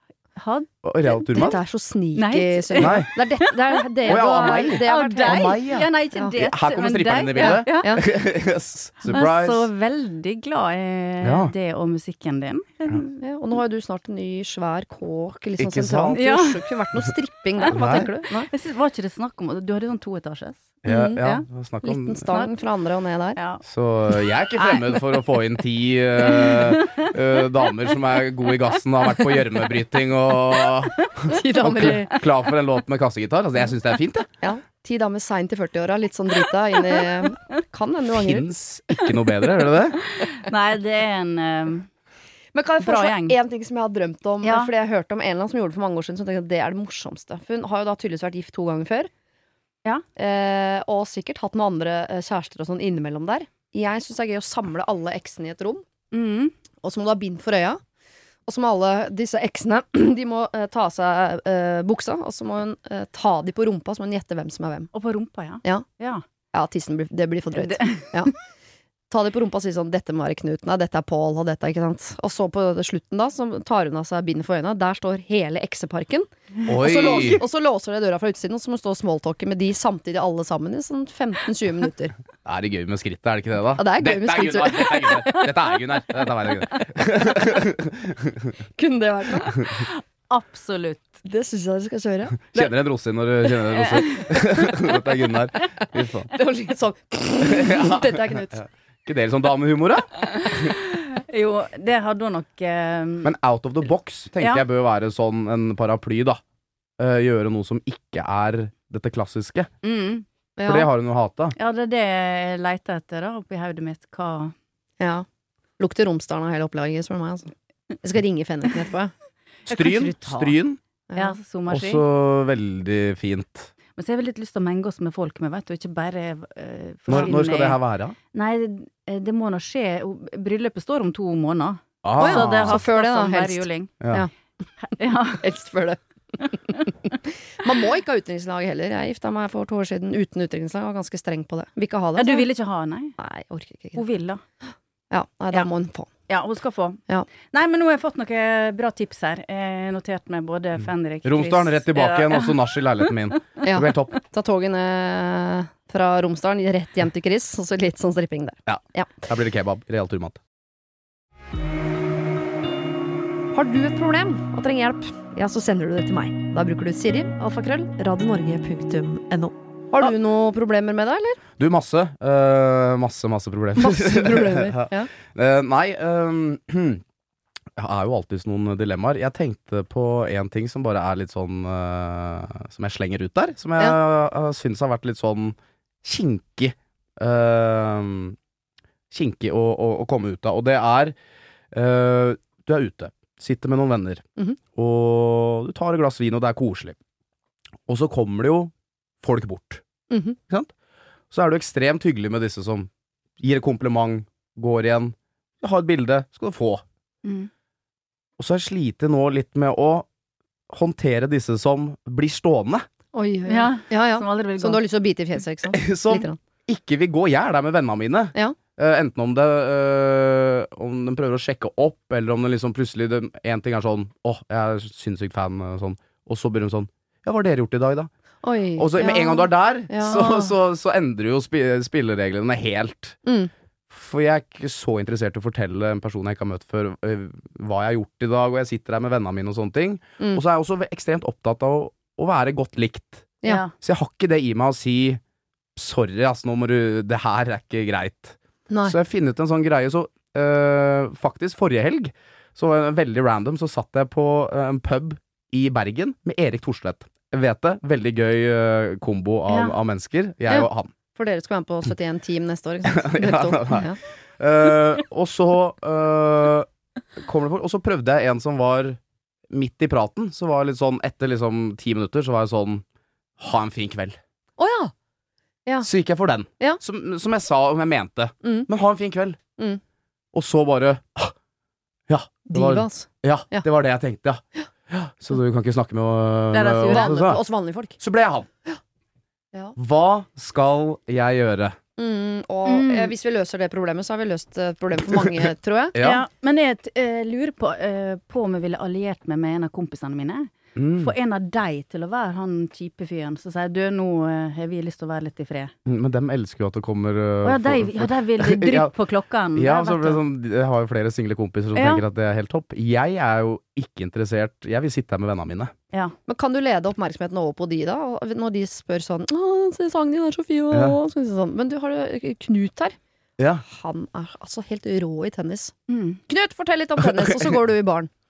Had Og real turmat? Dette er så Nei. sneaky, Sunniva. Nei. Det er det, det, er det Å ja, du av har- meg? det har Av vært- deg? meg, ja. Ja, nei, ikke det. Her kommer men stripperen deg. inn i bildet. Ja, ja. Ja. Jeg yes. er så Surprise! veldig glad i Ja. det og musikken din. Ja, og nå har jo du snart en ny svær kåk litt sånn Ikke sentralt sant? i Ja. Oslo. Det kunne ikke vært noe stripping der. Hva Nei. tenker du? Nei. Jeg synes, var ikke det snakk om Du hadde sånn toetasjes. Ja, Mm, ja. ja. Snakk om Liten stang fra andre og ned der. Ja. Så jeg er ikke fremmed for å få inn ti eh, eh, damer som er gode i gassen og har vært på gjørmebryting og, Ti og damer, i, kl- klar for en låt med kassegitar. Altså, jeg syns det er fint, jeg. ja, ti damer seint i 40-åra, litt sånn drita inn i Kan hende du angrer. Fins ikke noe bedre, gjør det det? Nei, det er en eh, Men kan jeg Bra foreslå gjeng. én ting som jeg har drømt om? Ja. Fordi jeg hørte om en eller annen som gjorde det for mange år siden. Så tenkte jeg at det er det morsomste For Hun har jo da tydeligvis vært gift to ganger før. Ja. Eh, og sikkert hatt noen andre eh, kjærester og sånn innimellom der. Jeg syns det er gøy å samle alle eksene i et rom, Mm. og så må du ha bind for øya. Og så må alle disse eksene De må eh, ta av seg eh, buksa, og så må hun eh, ta de på rumpa, så må hun gjette hvem som er hvem. Og på rumpa, ja. Ja. ja. Ja, tissen blir, det blir for drøyt. Det, Ta de på rumpa og si sånn 'Dette må være Knut', nei, 'dette er Pål', og dette, ikke sant. Og så på slutten, da, så tar hun av seg bindet for øynene. Der står hele ekseparken. Og så, låser, og så låser de døra fra utsiden, og så må du stå og smalltalke med de samtidig alle sammen i sånn 15-20 minutter. Er det gøy med skrittet, er det ikke det, da? Ja, det er gøy med Dette skrittet. Gunnar, Dette er Gunnar. Dette er Gunnar. Dette er Gunnar. Kunne det vært noe? absolutt. Det syns jeg dere skal kjøre. Kjenner en rosin når du kjenner en rosin. Dette er Gunnar. Fy faen. Det var litt sånn Dette er Knut. Ikke dere sånn damehumor, da? Jo, det hadde hun nok eh, Men out of the box tenker Ja. jeg bør være sånn en paraply, da. Eh, gjøre noe som ikke er dette klassiske. mm. For det Ja. har hun jo hata. Ja, det er det jeg leter etter, da, oppi hodet mitt. Hva ja. Lukter Romsdalen av hele opplaget, spør du meg. altså Jeg skal ringe Fenriken etterpå. jeg. Ja, kan ikke Stryn. du ta- Stryn. Ja, Ja. sommerski. Også veldig fint. Men så har vi litt lyst til å menge oss med folk, men vet du, ikke bare eh, Når, når skal forsvinne- det her være? Nei, eh, det må nå skje. O- Bryllupet står om to måneder. Ah, Å ja, Så det Så har før det da, som helst. værjuling. Ja. Ja. Helst før det. Man må ikke ha utenrikslag heller. Jeg gifta meg for to år siden uten utenrikslag. Jeg Var ganske streng på det. Vil ikke ja, ha det. du altså. ville ikke ha, nei? Nei, jeg orker ikke. Hun vil, da. Ja, nei, da Ja. må hun få. Ja, hun skal få. Ja. Nei, men nå har jeg fått noen bra tips her. Jeg har notert meg både Mm. Fenrik Romsdalen rett tilbake igjen, Ja. altså. og så nach i leiligheten min. Ja. Det blir helt topp. Ta toget ned fra Romsdalen, rett hjem til Chris, og så litt sånn stripping der. Her blir det kebab. Real turmat. Har du et problem og trenger hjelp, ja, så sender du det til meg. Da bruker du Siri, alfakrøll, radionorge.no. Har du noen problemer med det, eller? Du, masse. eh, masse, masse problemer. Masse problemer. Ja. Ja. Eh, nei eh, Jeg har jo alltids noen dilemmaer. Jeg tenkte på én ting som bare er litt sånn eh, Som jeg slenger ut der. Som jeg eh, syns har vært litt sånn kinkig. eh, kinkig å, å, å komme ut av. Og det er eh, Du er ute. Sitter med noen venner. Mhm. Og du tar et glass vin, og det er koselig. Og så kommer det jo folk bort Mhm. så er du ekstremt hyggelig med disse som gir et kompliment, går igjen. Jeg har et bilde, skal du få. Mm. Og så har jeg slitt nå litt med å håndtere disse som blir stående. Oi, oi, oi. Ja, ja, ja. som aldri vil Som du gå. har lyst til å bite i fjeset, ikke sant? Som Lite grann. ikke vil gå. Jeg er der med vennene mine. Ja. Eh, enten om det eh, Om de prøver å sjekke opp, eller om det liksom plutselig det- En ting er sånn Å, jeg er sinnssykt fan, eh, sånn. Og så blir de sånn Ja, hva har dere gjort i dag, da? Oi. Og så med ja. en gang du er der, Ja. så, så, så endrer jo spi spillereglene helt. Mm. For jeg er ikke så interessert i å fortelle en person jeg ikke har møtt før, øh, hva jeg har gjort i dag, og jeg sitter her med vennene mine og sånne ting. Mm. Og så er jeg også ve- ekstremt opptatt av å, å være godt likt. Ja. Så jeg har ikke det i meg å si sorry, ass, nå må du Det her er ikke greit. Nei. Så jeg har funnet en sånn greie, så øh, faktisk forrige helg, så var det veldig random, så satt jeg på øh, en pub i Bergen med Erik Thorstvedt. Jeg vet det. Veldig gøy øh, kombo av, Ja. av mennesker. Jeg Ja. og han. For dere skal være med på 71 Team neste år, ikke sant? Ja, Dere to. nei. ja. Eh, og så eh, kommer det folk, og så prøvde jeg en som var midt i praten. Så var jeg litt sånn, etter liksom ti minutter, så var jeg sånn Ha en fin kveld. Å ja! Ja. Så gikk jeg for den. Ja. Som, som jeg sa om jeg mente. Mm. Men ha en fin kveld. Mm. Og så bare «Ah, ja, det var, Diva, altså. ja, Ja. det var det jeg tenkte, ja. ja. Så du kan ikke snakke med, eh, Det er det som med gjør så, Vanlige, oss vanlige folk. så ble jeg han. Ja. Hva skal jeg gjøre? Mm, og Mm. eh, hvis vi løser det problemet, så har vi løst eh, problemet for mange, tror jeg. Ja. men jeg eh, lurer på, eh, på om jeg ville alliert meg med en av kompisene mine. Mm. Få en av deg til å være han kjipe fyren som sier du, nå eh, har vi lyst til å være litt i fred. Men dem elsker jo at det kommer eh, Å ja, de, folk- ja, de vil dryppe Ja. på klokken. Ja, Der, så vet ble det du. sånn, jeg har jo flere single kompiser som Ja. tenker at det er helt topp. Jeg er jo ikke interessert. Jeg vil sitte her med vennene mine. ja. Men kan du lede oppmerksomheten over på de, da? Og Når de spør sånn Å, se sangen din er så fin, og Ja. så- sånn. Men du har jo Knut her. Ja. Han er altså helt rå i tennis. Mm. Knut, fortell litt om tennis, og så går du i baren.